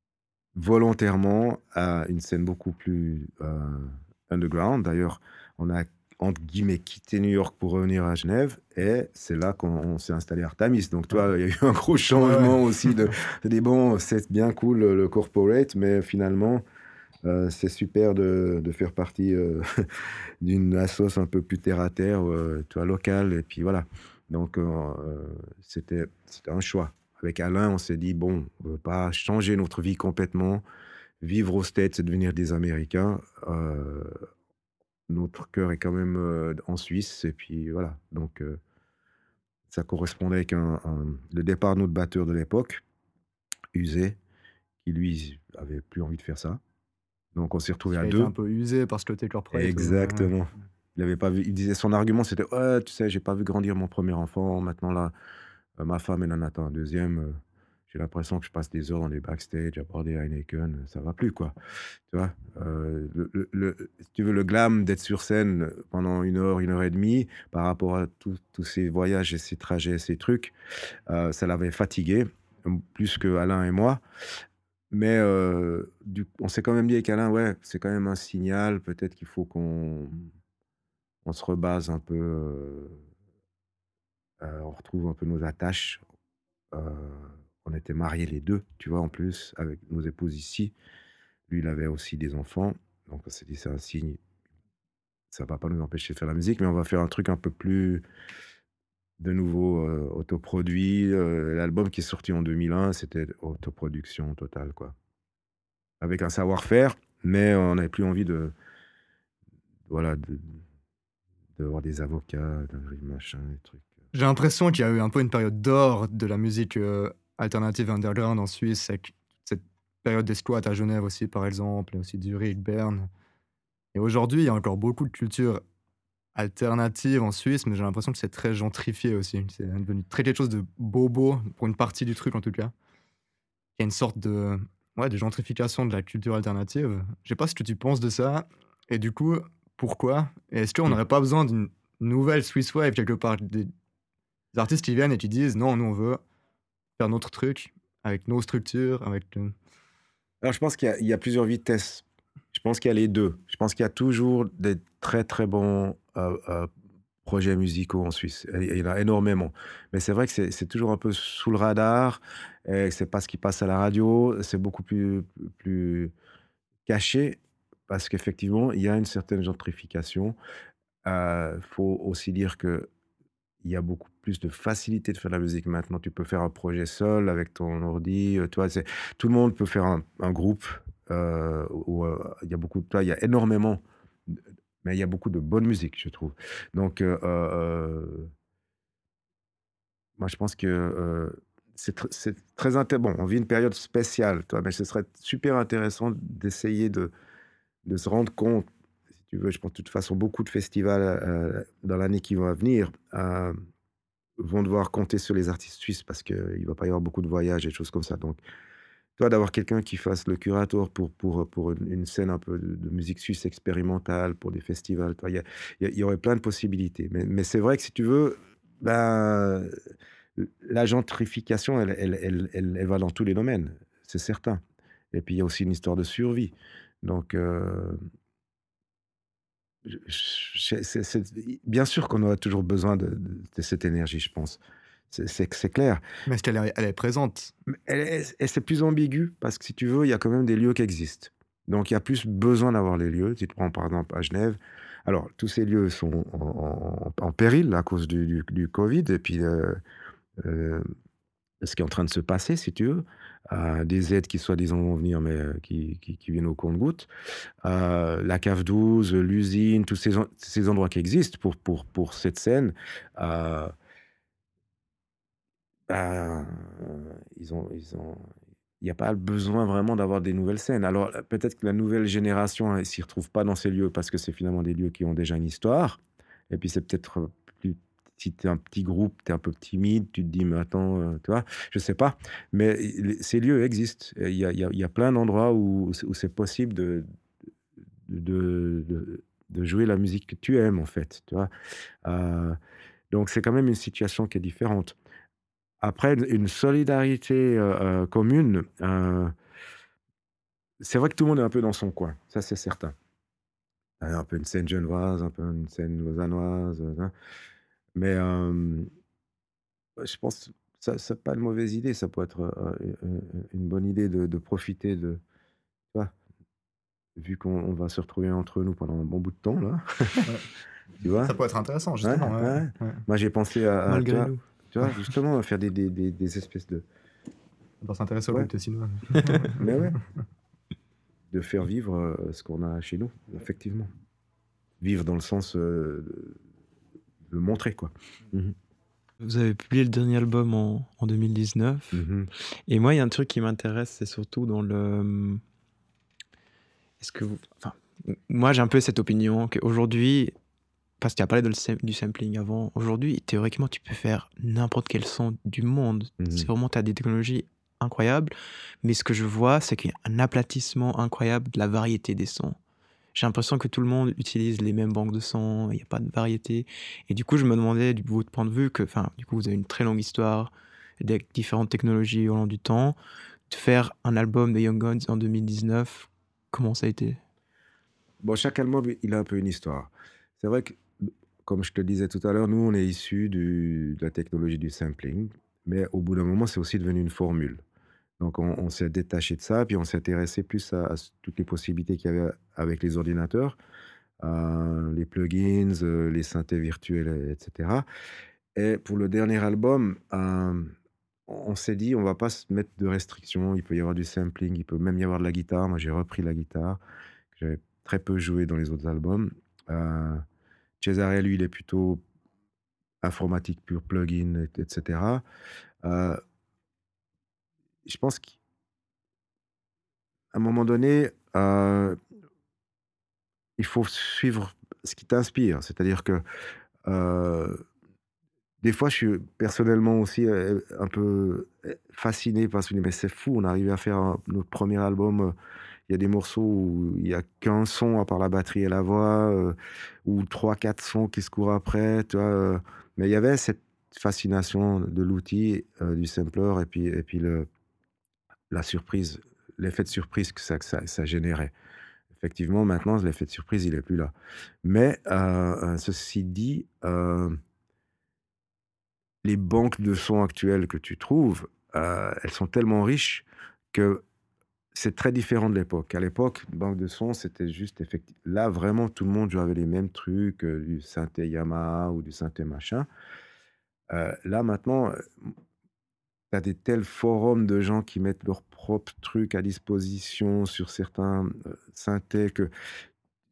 volontairement à une scène beaucoup plus euh, underground. D'ailleurs, on a entre guillemets quitté New York pour revenir à Genève et c'est là qu'on on s'est installé à Artemis. Donc toi, il y a eu un gros changement aussi de, de dire bon, c'est bien cool le corporate, mais finalement euh, c'est super de, faire partie euh, d'une assoce un peu plus terre à terre, euh, locale et puis voilà. Donc c'était un choix. Avec Alain, on s'est dit bon, on veut pas changer notre vie complètement. Vivre aux States, c'est devenir des Américains. Notre cœur est quand même en Suisse. Et puis voilà. Donc ça correspondait avec un, un- le départ de notre batteur de l'époque, Usé, qui lui avait plus envie de faire ça. Donc on s'est retrouvé à deux. un peu usé par ce côté corporate. euh, Exactement. Il avait pas vu. Il disait son argument, c'était ouais, tu sais, j'ai pas vu grandir mon premier enfant. Maintenant là, euh, ma femme elle en attend un deuxième. euh, j'ai l'impression que je passe des heures dans les backstage à boire des Heineken, ça va plus, quoi. Tu vois Euh, le, le- le- Si tu veux, le glam d'être sur scène pendant une heure, une heure et demie, par rapport à tous tous ces voyages et ces trajets, ces trucs, euh, ça l'avait fatigué, plus que Alain et moi. Mais on s'est quand même dit avec Alain, ouais, c'est quand même un signal, peut-être qu'il faut qu'on on se rebase un peu, euh, on retrouve un peu nos attaches. On était mariés les deux, tu vois, en plus, avec nos épouses ici. Lui, il avait aussi des enfants, donc on s'est dit, c'est un signe. Ça va pas nous empêcher de faire la musique, mais on va faire un truc un peu plus, de nouveau, euh, autoproduit. Euh, L'album qui est sorti en 2001, c'était autoproduction totale, quoi. Avec un savoir-faire, mais on n'avait plus envie de, voilà, de, des avocats, d'un machin, des trucs. J'ai l'impression qu'il y a eu un peu une période d'or de la musique euh, alternative underground en Suisse, avec cette période des squats à Genève aussi, par exemple, et aussi Zurich, Berne. Et aujourd'hui, il y a encore beaucoup de culture alternative en Suisse, mais j'ai l'impression que c'est très gentrifié aussi. C'est devenu très quelque chose de bobo, pour une partie du truc en tout cas. Il y a une sorte de, ouais, de gentrification de la culture alternative. Je sais pas ce que tu penses de ça, et du coup, pourquoi? Est-ce qu'on n'aurait pas besoin d'une nouvelle Swiss Wave quelque part? Des, des artistes qui viennent et qui disent non, nous on veut faire notre truc avec nos structures, avec. Alors, je pense qu'il y, a plusieurs vitesses. Je pense qu'il y a les deux. Je pense qu'il y a toujours des très, très bons euh, euh, projets musicaux en Suisse. Il y en a énormément. Mais c'est vrai que c'est toujours un peu sous le radar. C'est pas ce qui passe à la radio. C'est beaucoup plus, caché parce qu'effectivement, il y a une certaine gentrification. Il faut aussi dire que il y a beaucoup plus de facilité de faire de la musique maintenant. Tu peux faire un projet seul avec ton ordi. euh, Toi, tout le monde peut faire un groupe. Euh, où, euh, il y a y a énormément, mais il y a beaucoup de bonne musique, je trouve. Donc, euh, moi, je pense que c'est tr- c'est très intéressant. On vit une période spéciale, toi, mais ce serait super intéressant d'essayer de, se rendre compte, si tu veux, je pense de toute façon, beaucoup de festivals dans l'année qui va venir vont devoir compter sur les artistes suisses parce qu'il ne va pas y avoir beaucoup de voyages et choses comme ça. Donc, toi, d'avoir quelqu'un qui fasse le curateur pour, pour, pour une, scène un peu de, musique suisse expérimentale, pour des festivals, il y, y y aurait plein de possibilités. Mais, c'est vrai que si tu veux, ben, la gentrification, elle, elle, elle, elle, va dans tous les domaines, c'est certain. Et puis, il y a aussi une histoire de survie. Donc, euh, bien sûr qu'on aura toujours besoin de cette énergie, je pense. C'est- clair. Mais est-ce qu'elle est, elle est présente? Et c'est plus ambigu parce que si tu veux, il y a quand même des lieux qui existent. Donc il y a plus besoin d'avoir les lieux. Tu te prends par exemple à Genève. Alors tous ces lieux sont en, en- en péril à cause du, du- du Covid et puis euh, euh, ce qui est en train de se passer, si tu veux. Euh, des aides qui soi-disant vont venir, mais euh, qui, qui- qui viennent au compte-gouttes. Euh, la cave 12, l'usine, tous ces, en- ces endroits qui existent pour, pour, pour cette scène. Euh, ben, ils ont, ils ont, il n'y a pas besoin vraiment d'avoir des nouvelles scènes. Alors euh, peut-être que la nouvelle génération elle s'y retrouve pas dans ces lieux parce que c'est finalement des lieux qui ont déjà une histoire. Et puis c'est peut-être euh, si tu es un petit groupe, tu es un peu timide, tu te dis mais attends, euh, tu vois, je sais pas. Mais ces lieux existent. Il y a, il y a- plein d'endroits où, où c'est possible de, de, de, jouer la musique que tu aimes en fait, tu vois. Euh, donc c'est quand même une situation qui est différente. Après, une- solidarité euh, euh, commune, euh, c'est vrai que tout le monde est un peu dans son coin, ça c'est certain. Un peu une scène genevoise, un peu une scène lausannoise, hein. mais euh, je pense que ça c'est pas une mauvaise idée, ça peut être une bonne idée de, de profiter de, vu qu'on on va se retrouver entre nous pendant un bon bout de temps là, tu vois. Ça peut être intéressant, justement. Ouais, ouais. ouais. Ouais. Moi j'ai pensé à, Malgré nous. Tu vois, justement à faire des, des, des, des espèces de On s'intéresser au Ouais. tessinois. Mais ouais. De faire vivre euh, ce qu'on a chez nous, effectivement. Vivre dans le sens euh, de le montrer, quoi. Vous avez publié le dernier album en, en 2019. Mhm. Et moi, il y a un truc qui m'intéresse, c'est surtout dans le. Est-ce que vous. Enfin, moi, j'ai un peu cette opinion qu'aujourd'hui, parce qu'il y a parlé de le du sampling avant, aujourd'hui, théoriquement, tu peux faire n'importe quel son du monde. Mhm. C'est vraiment, tu as des technologies incroyable. Mais ce que je vois, c'est qu'il y a un aplatissement incroyable de la variété des sons. J'ai l'impression que tout le monde utilise les mêmes banques de sons, il n'y a pas de variété. Et du coup, je me demandais, du votre point de vue, que, enfin, du coup, vous avez une très longue histoire avec différentes technologies au long du temps. De faire un album de Young Guns en 2019, comment ça a été? Bon, chaque album, il a un peu une histoire. C'est vrai que, comme je te disais tout à l'heure, nous, on est issus de la technologie du sampling, mais au bout d'un moment, c'est aussi devenu une formule. Donc, on, s'est détaché de ça, puis on s'est intéressé plus à, toutes les possibilités qu'il y avait avec les ordinateurs, euh, les plugins, euh, les synthés virtuels, etc. Et pour le dernier album, euh, on s'est dit, on va pas se mettre de restrictions. Il peut y avoir du sampling, il peut même y avoir de la guitare. Moi, j'ai repris la guitare, que j'avais très peu joué dans les autres albums. Cesare, lui, il est plutôt informatique pur, plugin, et- etc. Euh, je pense qu'à un moment donné, euh, il faut suivre ce qui t'inspire. C'est-à-dire que euh, des fois, je suis personnellement aussi un peu fasciné parce que je me dis, mais c'est fou, on arrive à faire notre premier album. Il y a des morceaux où il n'y a qu'un son à part la batterie et la voix, euh, ou trois, quatre sons qui se courent après. Tu euh, mais il y avait cette fascination de l'outil, euh, du sampler, et puis, et puis le, la surprise, l'effet de surprise que ça, que ça, ça générait. Effectivement, maintenant, l'effet de surprise, il n'est plus là. Mais ceci dit, les banques de sons actuelles que tu trouves, elles sont tellement riches que c'est très différent de l'époque. À l'époque, banque de sons, c'était juste effectivement. Là, vraiment, tout le monde jouait les mêmes trucs, euh, du synthé Yamaha ou du synthé machin. Euh, là, maintenant, tu as des tels forums de gens qui mettent leurs propres trucs à disposition sur certains euh, synthés que